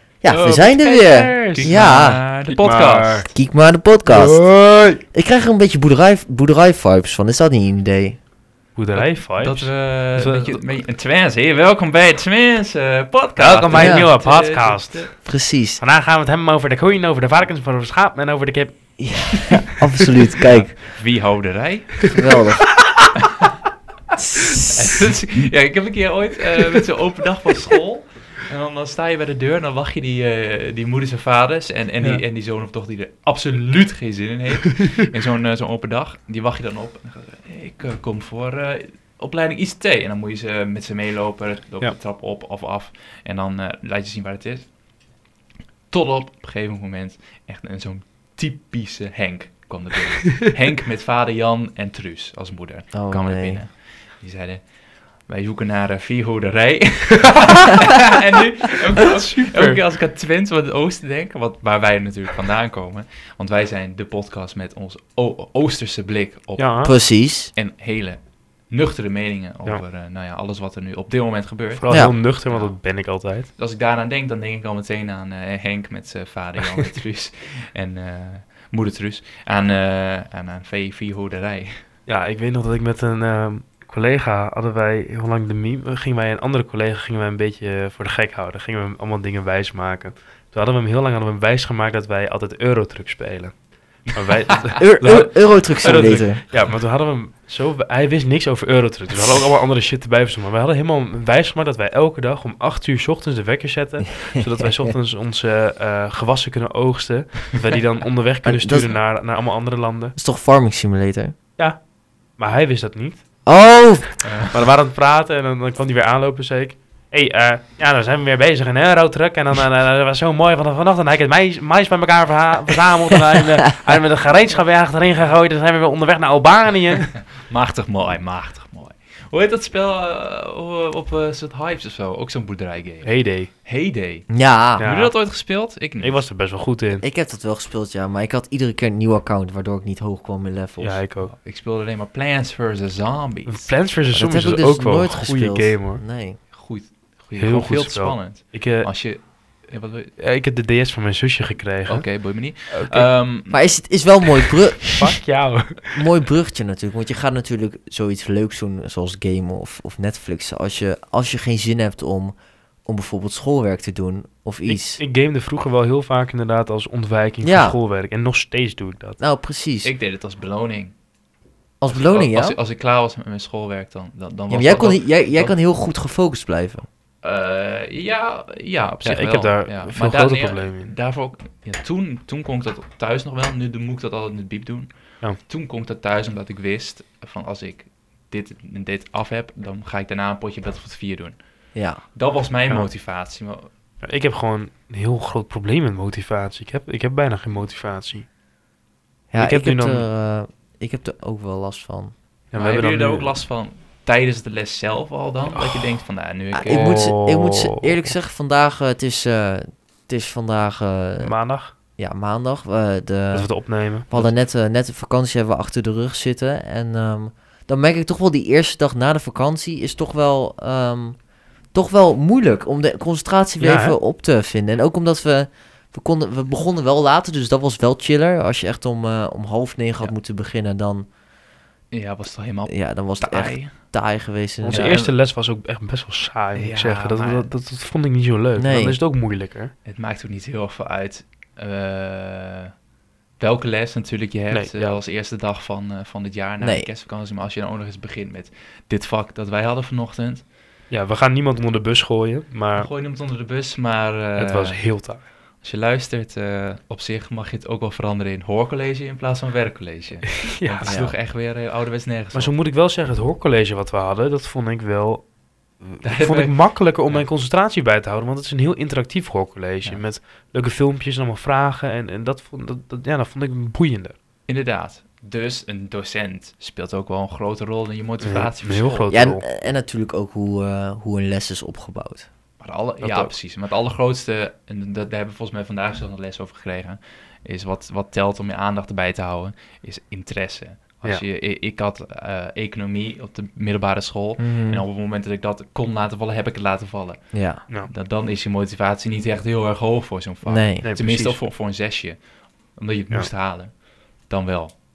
Ja, Yo, we zijn er weer. Oh, kijkers. Kijk Ja. maar, de Kijk podcast. maar. Kiekmar de podcast. Hoi. Ik krijg er een beetje boerderij, boerderij vibes van, is dat niet een idee? Boerderij vibes. Dat we... Dat eh, we- dat je- dat- een Twens, hey, welkom bij het Twens eh, podcast. Welkom bij een de Ja. nieuwe podcast. Precies, Vandaag gaan we het hebben over de koeien, over de varkens, over de schaap en over de kip. absoluut, kijk, Wie houderij? geweldig. ja, ik heb een keer ooit eh, met zo'n open dag van school. En dan, dan sta je bij de deur en dan wacht je die, eh, die moeders en vaders en, en, die, Ja. en die zoon of dochter die er absoluut geen zin in heeft. in zo'n eh, zo'n open dag. Die wacht je dan op. En dan gaat ze, ik eh, kom voor eh, opleiding ICT. En dan moet je ze met ze meelopen, loop Ja. de trap op of af. En dan eh, laat je zien waar het is. Tot op een gegeven moment echt een- zo'n typische Henk kwam er binnen. Henk met vader Jan en Truus als moeder Oh, kwam er nee. binnen. Die zeiden, wij zoeken naar een veehouderij. en nu, elke, keer als- elke keer als ik aan Twente van het oosten denk, wat, waar wij natuurlijk vandaan komen. Want wij zijn de podcast met onze o- oosterse blik op Ja. Precies, en hele nuchtere meningen Ja. over eh, nou ja, alles wat er nu op dit moment gebeurt. Vooral Ja. heel nuchter, want dat ben ik altijd. Dus als ik daaraan denk, dan denk ik al meteen aan eh, Henk met zijn vader Jan en Truus. En eh, moeder Truus. Aan, eh aan een vee- veehouderij. Ja, ik weet nog dat ik met een ehm, collega hadden wij heel lang de meme... eh, Gingen wij een andere collega gingen wij een beetje eh, voor de gek houden. Gingen we hem allemaal dingen wijs maken. Toen hadden we hem heel lang hadden we hem wijs gemaakt dat wij altijd Eurotruck spelen. Maar wij... Eur- Nou, Eur- Eurotruck Eurotruck. Simulator. Ja, maar toen hadden we hem zo... Hij wist niks over Eurotruck. Dus we hadden ook allemaal andere shit erbij verzonnen. Maar we hadden helemaal wijsgemaakt dat wij elke dag om 8 uur 's ochtends de wekker zetten. Zodat wij 's ochtends onze eh, gewassen kunnen oogsten. Dat wij die dan onderweg kunnen Maar dat- sturen naar, naar allemaal andere landen. Dat is toch Farming Simulator? Maar hij wist dat niet. Oh, Eh, Maar we waren aan het praten en dan, dan kwam hij weer aanlopen zei ik... Hé, hey, eh, ja, dan zijn we weer bezig in Eurotruck. En dan eh, eh, dat was zo mooi van vanochtend. Hij heeft het mais, mais bij elkaar verha- verzameld. En hij heeft, eh, hij heeft het gereedschap weer achterin gegooid. En dan zijn we weer onderweg naar Albanië. Machtig mooi, machtig mooi. Hoe heet dat spel eh, op eh soort hypes of zo? Ook zo'n boerderijgame. Heyday. Heyday. ja. Ja. Hebben jullie dat ooit gespeeld? Ik niet. Ik was er best wel goed in. Ik heb dat wel gespeeld, ja, maar ik had iedere keer een nieuw account, waardoor ik niet hoog kwam in levels. Ja, ik ook. Ik speelde alleen maar Plants vs. Zombies. Plants vs. dat heb Zombies ik is dus ook wel een nooit goede gespeeld. game hoor. Nee. Goed. goed. Heel Heel goed veel te spel. spannend. Ik, eh, Als je... eh, wat wil je- eh, ik heb de DS van mijn zusje gekregen. Oké, boeit me niet. Oké. Ehm, Maar is, het is wel een mooi, bru Fuck jou. mooi bruggetje natuurlijk. Want je gaat natuurlijk zoiets leuks doen, zoals gamen of, of Netflixen. Als je, als je geen zin hebt om, om bijvoorbeeld schoolwerk te doen of ik, iets. ik gamede vroeger wel heel vaak inderdaad als ontwijking Ja. van schoolwerk. En nog steeds doe ik dat. nou, precies. ik deed het als beloning. Als beloning, Als- ja? Als, als ik klaar was met mijn schoolwerk, dan, dan, ja dan was maar jij, dat kon, wel- hi- jij, jij dat- kan heel goed gefocust blijven. Eh, ja, ja, op Ja, zich ik wel. heb daar Ja. veel Maar daar- groter nee, problemen in. Daarvoor ook, ja, toen, toen kon ik dat thuis nog wel. Nu doe- moet ik dat altijd in het biep doen. Ja. Toen kon ik dat thuis omdat ik wist van als ik dit en dit af heb, dan ga ik daarna een potje Battlefield 4 doen. Ja. Dat was mijn Ja. motivatie. Maar, Ja, Ik heb gewoon een heel groot probleem met motivatie. Ik heb, ik heb bijna geen motivatie. ja ik Ik heb, heb nu er, dan- eh, ik heb er ook wel last van. Ja, maar hebben jullie daar nu- ook last van tijdens de les zelf al dan? Dat je denkt van, nou, nu ik... Ah, eh, ik, moet, ze- ik moet ze Oh. eerlijk zeggen, vandaag, eh, het, is, eh, het is vandaag, eh, Maandag, ja, maandag. eh, de, dat we het opnemen. We hadden net, eh, net de vakantie hebben we achter de rug zitten. En ehm, dan merk ik toch wel die eerste dag na de vakantie is toch wel, ehm, toch wel moeilijk om de concentratie weer Ja, hè? even op te vinden. En ook omdat we, we, konden, we begonnen wel later, dus dat was wel chiller. Als je echt om, eh, om half negen had Ja. moeten beginnen, dan, Ja, was het al helemaal ja, dan was het echt taai. taai geweest. En- Onze Ja. eerste les was ook echt best wel saai, moet Ja, ik zeggen. Dat, maar- dat, dat, dat vond ik niet zo leuk. Nee. Dan is het ook moeilijker. Het maakt ook niet heel erg veel uit eh, welke les natuurlijk je hebt eh, Nee, ja. als eerste dag van, eh, van dit jaar na Nee. de kerstvakantie. Maar als je dan ook nog eens begint met dit vak dat wij hadden vanochtend. Ja, we gaan niemand onder de bus gooien, maar Gooi niemand onder de bus, maar eh, het was heel taai. als je luistert, eh, op zich mag je het ook wel veranderen in hoorcollege in plaats van werkcollege. ja, Ja. het is Ja. toch echt weer eh, ouderwets nergens Maar zo op. moet ik wel zeggen, het hoorcollege wat we hadden, dat vond ik wel Daar vond ik hebben- makkelijker om Ja. mijn concentratie bij te houden. Want het is een heel interactief hoorcollege Ja. met leuke filmpjes en allemaal vragen. En, en dat, vond, dat, dat- ja, dat vond ik boeiender. Inderdaad. Dus een docent speelt ook wel een grote rol in je motivatie. Een voor heel school. grote ja, rol. en, en natuurlijk ook hoe, eh, hoe een les is opgebouwd. Maar de alle, Dat ja, ook. precies. Maar het allergrootste, en dat, daar hebben we volgens mij vandaag zelf een les over gekregen, is wat, wat telt om je aandacht erbij te houden, is interesse. Als Ja. je, ik, ik had eh, economie op de middelbare school. Mm-hmm. En Mm. op het moment dat ik dat kon laten vallen, heb ik het laten vallen. Ja, Dan, dan is je motivatie niet echt heel erg hoog voor zo'n vak. nee. Nee, Tenminste, precies. voor, voor een zesje. Omdat je het Ja. moest halen. Dan wel.